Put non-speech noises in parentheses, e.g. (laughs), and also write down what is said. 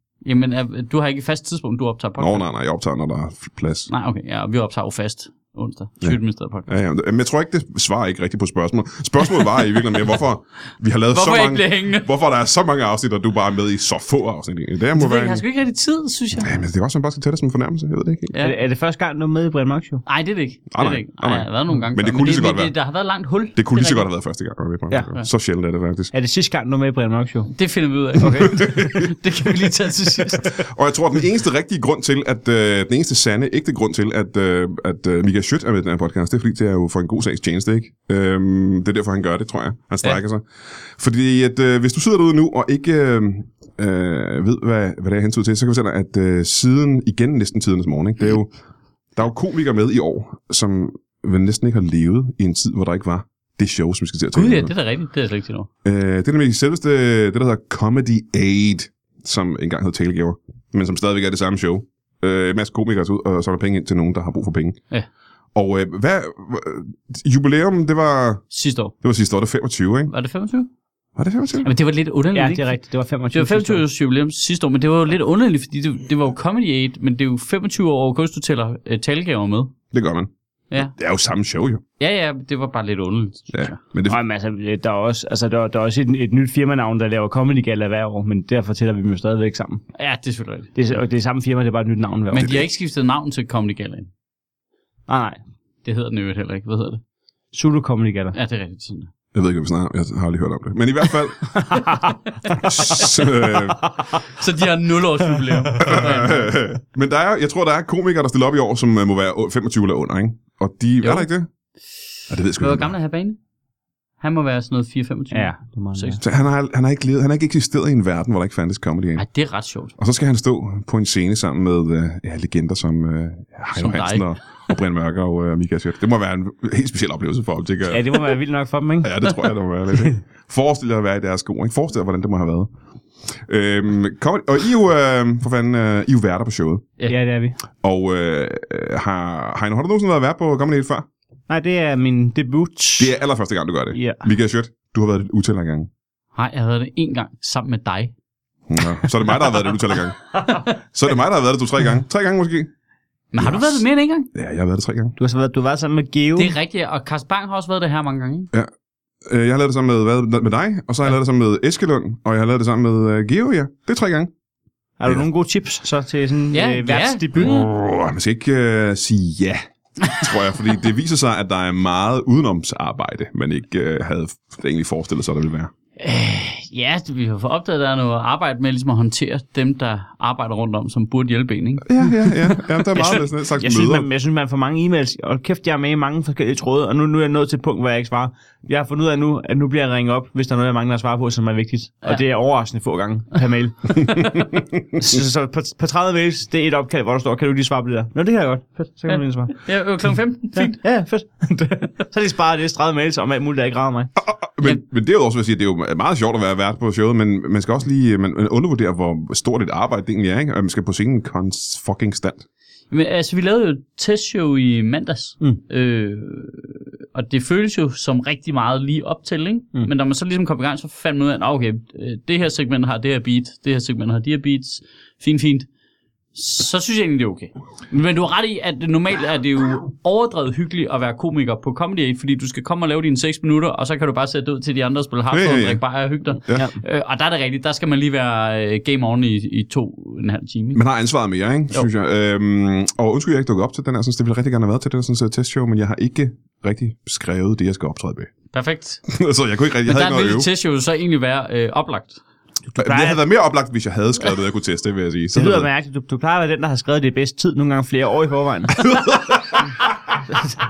Jamen, er- du har ikke et fast tidspunkt, du optager Nå, podcast. nej, nej, jeg optager, når der er plads. nej. okay, ja, og vi optager jo fast onsdag. Ja. Sygdomministeriet podcast. Ja, ja, men jeg tror ikke, det svarer ikke rigtigt på spørgsmålet. Spørgsmålet var i virkeligheden mere, hvorfor vi har lavet Hvorfor så mange... jeg ikke bliver hængende? Hvorfor der er så mange afsnit, og du bare er med i så få afsnit. egentlig. Det her må Det ved være... jeg, jeg har En... sgu ikke rigtig tid, synes jeg. Ja, men det er også, man bare skal tage det som en fornærmelse. Jeg ved det ikke. helt. Ja. er, det, er det første gang, du er med i Brian Mørk Show? Nej, det er det ikke. Nej, det er nej. det ikke. Nej, Ej, nej. jeg har været nogle gange Men det før, kunne lige så men godt det, der har været et langt hul. Det kunne er lige så godt rigtigt. have været første gang, jeg var med på Ja. ja. Så sjældent er det faktisk. Er det sidste gang, du er med i Brian Mørk Show? Det finder vi ud af. (laughs) Okay. det kan vi lige tage til sidst. Og jeg tror, den eneste rigtige grund til, at øh, den eneste sande, ægte grund til, at, øh, at øh, Mika Schødt er med i den her podcast, det er fordi, det er jo for en god sags tjeneste, ikke? Øhm, det er derfor, han gør det, tror jeg. Han strækker ja. sig. Fordi at, øh, hvis du sidder derude nu og ikke øh, øh, ved, hvad, hvad det er jeg hentyder til, så kan vi sige dig, at øh, siden, igen næsten tidernes morgen, ikke? Det er jo, der er jo komikere med i år, som vel næsten ikke har levet i en tid, hvor der ikke var det show, som vi skal til at tale Gud, om ja, nu. det er da rigtigt. Det er jeg slet ikke til nu. Øh, det er nemlig selveste, det der hedder Comedy Aid, som engang hed Talegaver, men som stadigvæk er det samme show. Øh, en masse komikere tager ud, og så er der penge ind til nogen, der har brug for penge. Ja. Og øh, hvad, øh, jubilæum, det var, Sidste år. det var sidste år, det var 25, ikke? Var det 25? Var det 25? Jamen, det var lidt underligt, Ja, ikke? det er rigtigt. Det var 25. Det var 25 års jubilæum sidste år, men det var jo lidt underligt, fordi det, det var jo Comedy 8, men det er jo 25 år, hvor du tæller øh, talgaver med. Det gør man. Ja. Det er jo samme show, jo. Ja, ja, det var bare lidt underligt. synes Ja. jeg. Men det, Nej, men altså, der er også, altså, der, er- der er også et, et nyt firmanavn, der laver Comedy Gala hver år, men derfor tæller vi dem jo stadigvæk sammen. ja det er selvfølgelig rigtigt. Det er, og det er samme firma, det er bare et nyt navn hver år. Men de har ikke skiftet navn til Comedy Galaen. Nej, nej. Det hedder den i øvrigt heller ikke. Hvad hedder det? Zulu Comedy Gala. Ja, det er rigtigt sådan. jeg ved ikke, hvad vi snakker om. Jeg har aldrig hørt om det. Men i hvert fald... så, øh, (laughs) Så de (laughs) har 0 års jubilæum. øh, men der er, jeg tror, der er komikere, der stiller op i år, som øh, må være 25 eller under, ikke? Og de... Jo. Jo. Er der ikke det? Ja, det ved jeg sgu Hvor ikke. gammel er Habane? Han må være sådan noget 4-25. Ja, det må man Seks. Så han har, han, har ikke levet, han har ikke eksisteret i en verden, hvor der ikke fandtes comedy Aid. Ej, det er ret sjovt. Og så skal han stå på en scene sammen med øh, ja, legender som øh, Heino Som dig. Hansen og, og Brian Mørker og øh, Mika Schødt. Det må være en helt speciel oplevelse for ham, tænker Ja, jeg. det må være vildt nok for dem, ikke? Ja, det tror jeg, det må være lidt. ikke? Forestil dig at være i deres sko. Ikke? Forestil dig, hvordan det må have været. Øhm, kom, og I er jo, øh, for fanden, øh, I er jo værter på showet. Ja. Ja, det er vi. Og øh, har, Heino, har du nogensinde været vært på Comedy Aid før? Nej, det er min debut. Det er allerførste gang, du gør det. Ja. Mika Schødt, du har været det et utal af gange. Nej, jeg havde det en gang sammen med dig. Nå, så er det mig, der har været det et utal af gange. Så er det mig, der har været det to-tre gange. Tre gange måske. Men har du været det mere end en gang? Ja, jeg har været det tre gange. Du har så været, du har været sammen med Geo. Det er rigtigt, og Carsten Bang har også været det her mange gange. ikke? Øh, Jeg har lavet det sammen med, hvad, med dig, og så har jeg lavet det sammen med Eskelund, og jeg har lavet det sammen med uh, Geo, ja. Det er tre gange. Har du nogle gode tips så til sådan en Ja, ja, ja. øh, værtsdebut? Mm. Oh, man skal ikke uh, sige ja tror jeg, fordi det viser sig, at der er meget udenomsarbejde, man ikke øh, havde egentlig forestillet sig, der ville være. Ja, altså, vi har fået opdaget, at der er noget arbejde med ligesom at håndtere dem, der arbejder rundt om, som burde hjælpe en. Ikke? Ja, ja, ja. ja der er meget af sådan en slags Jeg synes, møder. man, jeg synes, man får mange e-mails, og kæft, jeg er med i mange forskellige tråde, og nu, nu er jeg nået til et punkt, hvor jeg ikke svarer. Jeg har fundet ud af nu, at nu bliver jeg ringet op, hvis der er noget, jeg mangler at svare på, som er vigtigt. Ja. Og det er overraskende få gange per (laughs) mail. så, så på, på 30 mails, det er et opkald, hvor der står, kan du lige svare på det der? Nå, det kan jeg godt. Fedt, så kan Ja. du lige svare. Ja, øh, klokken 15. Ja, Fint. ja fedt. (laughs) så har de sparet det 30 mails om alt muligt, der ikke rager mig. Men, men derudover så vil jeg sige, at det er jo meget sjovt at være vært på showet, men man skal også lige øh, man, man undervurdere, hvor stort et arbejde det egentlig er, ikke? Og man skal på scenen kons fucking stand. Men altså, vi lavede jo et testshow i mandags, Mm. øh, og det føles jo som rigtig meget lige op til, ikke? Mm. men når man så ligesom kom i gang, så fandt man ud af, at nå, okay, øh, det her segment har det her beat, det her segment har de her beats, fint, fint. Så synes jeg egentlig, det er okay. Men du har ret i, at normalt er det jo overdrevet hyggeligt at være komiker på Comedy Aid, fordi du skal komme og lave dine 6 minutter, og så kan du bare sætte ud til de andre og spille hardcore, Ja, ja, ja, ja, ja. og drikke bare og hygge dig. Ja. Øh, og der er det rigtigt, der skal man lige være øh, game on i, i to og en halv time. Ikke? Man har ansvaret mere, ikke? Jo. Synes jeg. Øhm, og undskyld, jeg ikke dukkede op til den her, synes, det ville jeg rigtig gerne have været til den her sådan, så testshow, men jeg har ikke rigtig skrevet det, jeg skal optræde med. Perfekt. (laughs) så jeg kunne ikke rigtig, jeg havde Men der ikke noget at ville øve. testshow så egentlig være øh, oplagt. Det havde været mere oplagt, hvis jeg havde skrevet det, jeg kunne teste, vil jeg sige. Så Det lyder havde- mærkeligt. Du, du plejer at være den, der har skrevet det i bedst tid, nogle gange flere år i forvejen.